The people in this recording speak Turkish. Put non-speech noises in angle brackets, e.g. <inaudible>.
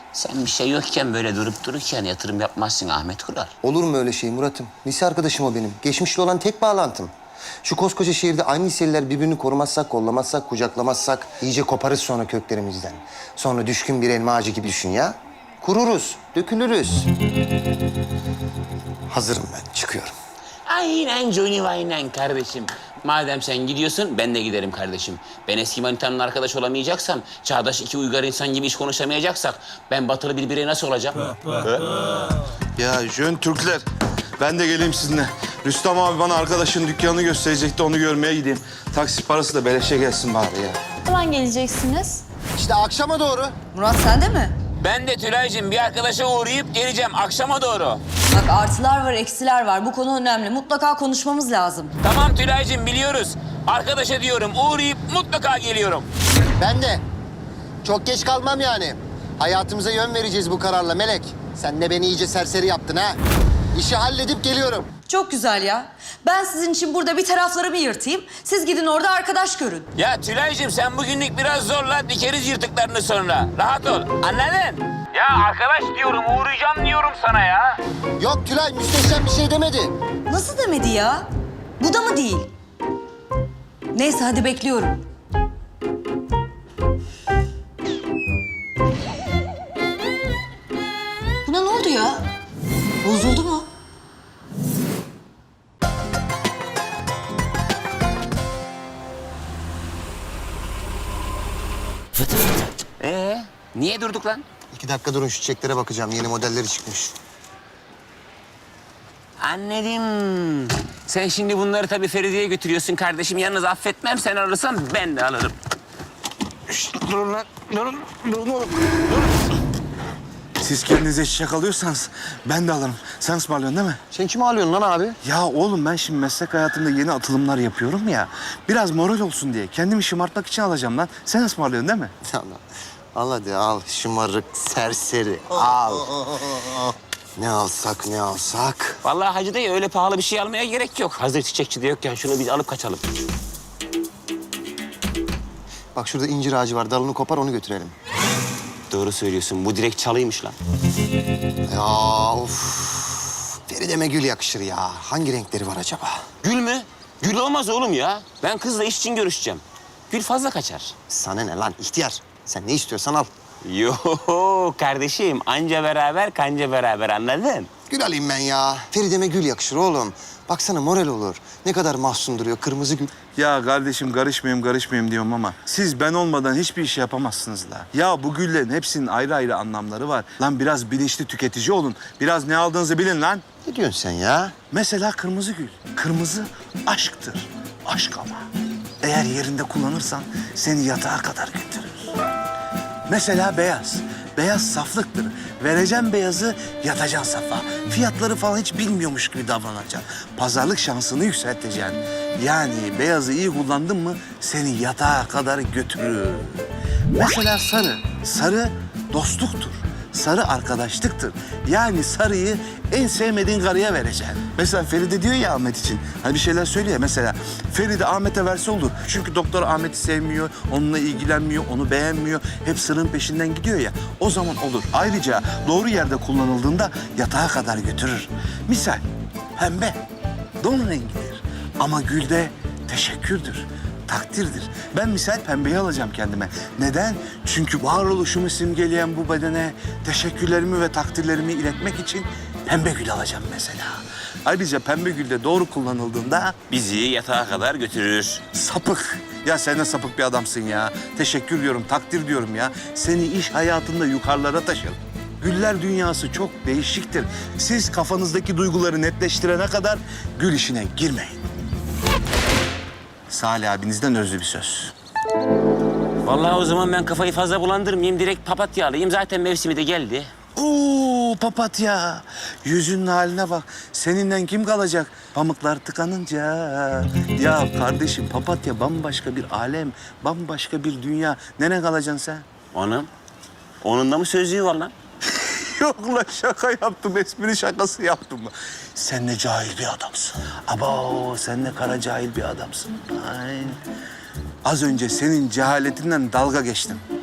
Sen bir şey yokken böyle durup dururken yatırım yapmazsın Ahmet Kural. Olur mu öyle şey Murat'ım? Lise arkadaşım o benim. Geçmişle olan tek bağlantım. Şu koskoca şehirde aynı liseliler birbirini korumazsak, kollamazsak, kucaklamazsak iyice koparız sonra köklerimizden. Sonra düşkün bir elma ağacı gibi düşün ya. Kururuz, dökülürüz. Hazırım ben, çıkıyorum. Aynen Johnny aynen kardeşim. Madem sen gidiyorsun ben de giderim kardeşim. Ben eski manitamla arkadaş olamayacaksam, çağdaş iki uygar insan gibi iş konuşamayacaksak ben batılı bir birey nasıl olacağım? Ya Jön Türkler, ben de geleyim sizinle. Rüstem abi bana arkadaşın dükkanını gösterecekti, onu görmeye gideyim. Taksi parası da beleşe gelsin bari ya. zaman geleceksiniz? İşte akşama doğru. Murat sen de mi? Ben de Tülay'cığım bir arkadaşa uğrayıp geleceğim akşama doğru. Bak artılar var, eksiler var. Bu konu önemli. Mutlaka konuşmamız lazım. Tamam Tülay'cığım biliyoruz. Arkadaşa diyorum uğrayıp mutlaka geliyorum. Ben de. Çok geç kalmam yani. Hayatımıza yön vereceğiz bu kararla Melek. Sen de beni iyice serseri yaptın ha. İşi halledip geliyorum. Çok güzel ya. Ben sizin için burada bir taraflarımı yırtayım. Siz gidin orada arkadaş görün. Ya Tülay'cığım sen bugünlük biraz zorla dikeriz yırtıklarını sonra. Rahat ol anladın? Ya arkadaş diyorum uğrayacağım diyorum sana ya. Yok Tülay müsteşem bir şey demedi. Nasıl demedi ya? Bu da mı değil? Neyse hadi bekliyorum. Buna ne oldu ya? Bozuldu mu? Ee, niye durduk lan? İki dakika durun şu çiçeklere bakacağım. Yeni modelleri çıkmış. Anladım. Sen şimdi bunları tabii Feride'ye götürüyorsun kardeşim. Yalnız affetmem sen alırsan ben de alırım. Şşt, durun lan. Durun, durun oğlum. Siz kendinize çiçek alıyorsanız ben de alırım. Sen ısmarlıyorsun değil mi? Sen kimi alıyorsun lan abi? Ya oğlum ben şimdi meslek hayatımda yeni atılımlar yapıyorum ya. Biraz moral olsun diye. Kendimi şımartmak için alacağım lan. Sen ısmarlıyorsun değil mi? <laughs> Allah. Al hadi al şımarık serseri al. Ne alsak ne alsak. Vallahi Hacı dayı öyle pahalı bir şey almaya gerek yok. Hazır çiçekçi de yokken şunu biz alıp kaçalım. Bak şurada incir ağacı var dalını kopar onu götürelim. Doğru söylüyorsun. Bu direkt çalıymış lan. Ya of. Ferideme gül yakışır ya. Hangi renkleri var acaba? Gül mü? Gül olmaz oğlum ya. Ben kızla iş için görüşeceğim. Gül fazla kaçar. Sana ne lan ihtiyar? Sen ne istiyorsan al. Yo <laughs> kardeşim anca beraber kanca beraber anladın? Gül alayım ben ya. Feride'me gül yakışır oğlum. Baksana moral olur. Ne kadar mahzun duruyor kırmızı gül. Ya kardeşim karışmayayım karışmayayım diyorum ama siz ben olmadan hiçbir iş yapamazsınız la. Ya bu güllerin hepsinin ayrı ayrı anlamları var. Lan biraz bilinçli tüketici olun. Biraz ne aldığınızı bilin lan. Ne diyorsun sen ya? Mesela kırmızı gül. Kırmızı aşktır. Aşk ama. Eğer yerinde kullanırsan seni yatağa kadar götürür. Mesela beyaz. Beyaz saflıktır. Vereceğim beyazı, yatacaksın safa. Fiyatları falan hiç bilmiyormuş gibi davranacaksın. Pazarlık şansını yükselteceksin. Yani beyazı iyi kullandın mı seni yatağa kadar götürür. Mesela sarı. Sarı dostluktur. Sarı arkadaşlıktır. Yani sarıyı en sevmediğin karıya vereceksin. Mesela Feride diyor ya Ahmet için. Hani bir şeyler söylüyor mesela. Feride Ahmet'e verse olur. Çünkü doktor Ahmet'i sevmiyor, onunla ilgilenmiyor, onu beğenmiyor. Hep sırrın peşinden gidiyor ya. O zaman olur. Ayrıca doğru yerde kullanıldığında yatağa kadar götürür. Misal pembe. Don rengidir. Ama gülde teşekkürdür takdirdir. Ben misal pembeyi alacağım kendime. Neden? Çünkü varoluşumu simgeleyen bu bedene teşekkürlerimi ve takdirlerimi iletmek için pembe gül alacağım mesela. Ayrıca pembe gül de doğru kullanıldığında Bizi yatağa kadar götürür. sapık. Ya sen de sapık bir adamsın ya. Teşekkür diyorum, takdir diyorum ya. Seni iş hayatında yukarılara taşır. Güller dünyası çok değişiktir. Siz kafanızdaki duyguları netleştirene kadar gül işine girmeyin. Salih abinizden özlü bir söz. Vallahi o zaman ben kafayı fazla bulandırmayayım. Direkt papatya alayım. Zaten mevsimi de geldi. Oo papatya. Yüzünün haline bak. Seninle kim kalacak? Pamuklar tıkanınca. Ya kardeşim papatya bambaşka bir alem, bambaşka bir dünya. Nereye kalacaksın sen? Onun, onun da mı sözlüğü var lan? <laughs> Yok lan şaka yaptım, espri şakası yaptım. Sen ne cahil bir adamsın. Abo sen ne kara cahil bir adamsın. Ay. Az önce senin cehaletinden dalga geçtim.